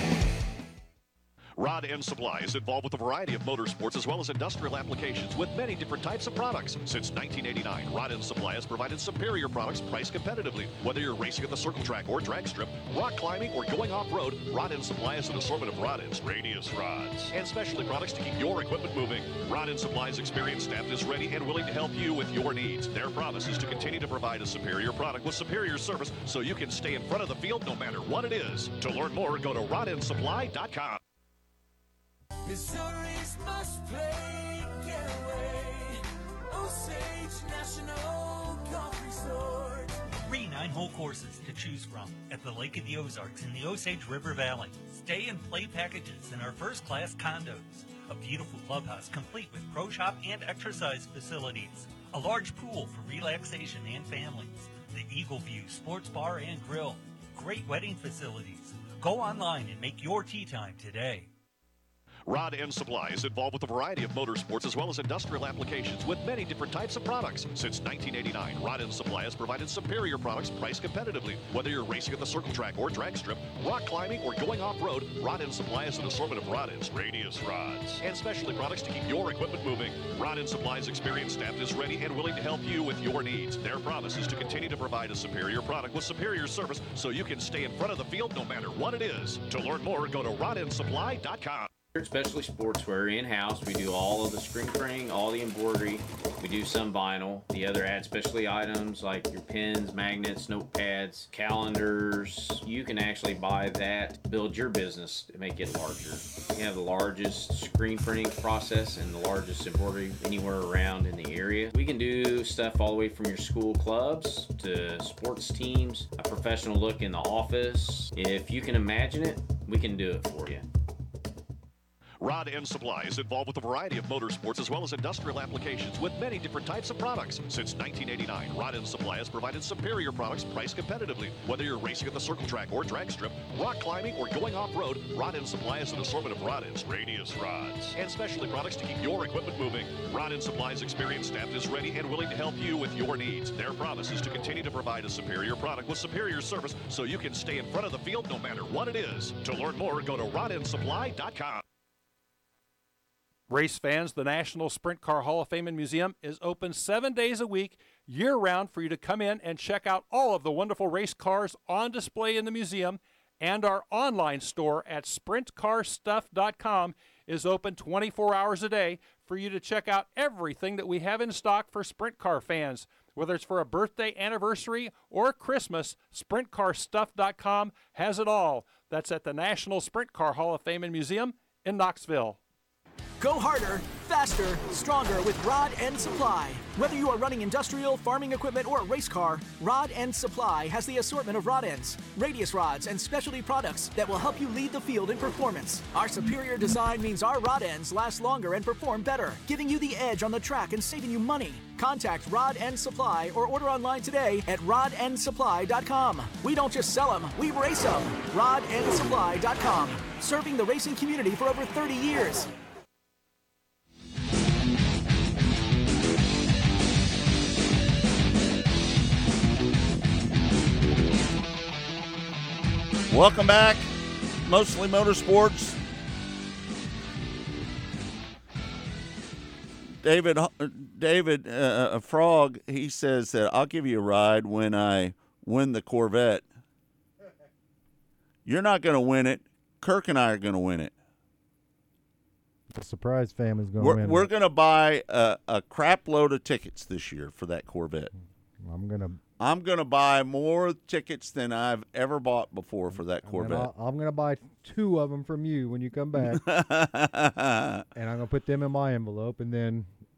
Rod End Supply is involved with a variety of motorsports as well as industrial applications with many different types of products. Since 1989, Rod End Supply has provided superior products priced competitively. Whether you're racing at the circle track or drag strip, rock climbing, or going off-road, Rod End Supply has an assortment of rod ends, radius rods, and specialty products to keep your equipment moving. Rod End Supply's experienced staff is ready and willing to help you with your needs. Their promise is to continue to provide a superior product with superior service so you can stay in front of the field no matter what it is. To learn more, go to rodendsupply.com. Missouri's must play getaway. Osage National Golf Resort. Three nine hole courses to choose from at the Lake of the Ozarks in the Osage River Valley. Stay and play packages in our first class condos. A beautiful clubhouse complete with pro shop and exercise facilities. A large pool for relaxation and families. The Eagle View Sports Bar and Grill. Great wedding facilities. Go online and make your tee time today. Rod End Supply is involved with a variety of motorsports as well as industrial applications with many different types of products. Since 1989, Rod End Supply has provided superior products priced competitively. Whether you're racing at the circle track or drag strip, rock climbing, or going off-road, Rod End Supply has an assortment of rod ends, radius rods, and specialty products to keep your equipment moving. Rod End Supply's experienced staff is ready and willing to help you with your needs. Their promise is to continue to provide a superior product with superior service so you can stay in front of the field no matter what it is. To learn more, go to rodendsupply.com. Especially sportswear in-house. We do all of the screen printing, all the embroidery. We do some vinyl. The other ad specialty items like your pins, magnets, notepads, calendars. You can actually buy that, build your business to make it larger. We have the largest screen printing process and the largest embroidery anywhere around in the area. We can do stuff all the way from your school clubs to sports teams, a professional look in the office. If you can imagine it, we can do it for you. Rod End Supply is involved with a variety of motorsports as well as industrial applications with many different types of products. Since 1989, Rod End Supply has provided superior products priced competitively. Whether you're racing at the circle track or drag strip, rock climbing, or going off-road, Rod End Supply has an assortment of rod ends, radius rods, and specialty products to keep your equipment moving. Rod End Supply's experienced staff is ready and willing to help you with your needs. Their promise is to continue to provide a superior product with superior service so you can stay in front of the field no matter what it is. To learn more, go to rodendsupply.com. Race fans, the National Sprint Car Hall of Fame and Museum is open seven days a week, year round, for you to come in and check out all of the wonderful race cars on display in the museum. And our online store at sprintcarstuff.com is open 24 hours a day for you to check out everything that we have in stock for sprint car fans. Whether it's for a birthday, anniversary, or Christmas, sprintcarstuff.com has it all. That's at the National Sprint Car Hall of Fame and Museum in Knoxville. Go harder, faster, stronger with Rod Supply. Whether you are running industrial, farming equipment, or a race car, Rod Supply has the assortment of rod ends, radius rods, and specialty products that will help you lead the field in performance. Our superior design means our rod ends last longer and perform better, giving you the edge on the track and saving you money. Contact Rod Supply or order online today at rodendsupply.com. We don't just sell them, we race them. Rodendsupply.com. Serving the racing community for over 30 years. Welcome back. Mostly Motorsports. David, David, uh, a frog. He says that I'll give you a ride when I win the Corvette. You're not going to win it. Kirk and I are going to win it. The surprise family's going to We're, win. we're going to buy a, a crap load of tickets this year for that Corvette. I'm gonna. I'm going to buy more tickets than I've ever bought before for that and Corvette. I'll- I'm gonna buy two of them from you when you come back, and I'm gonna put them in my envelope, and then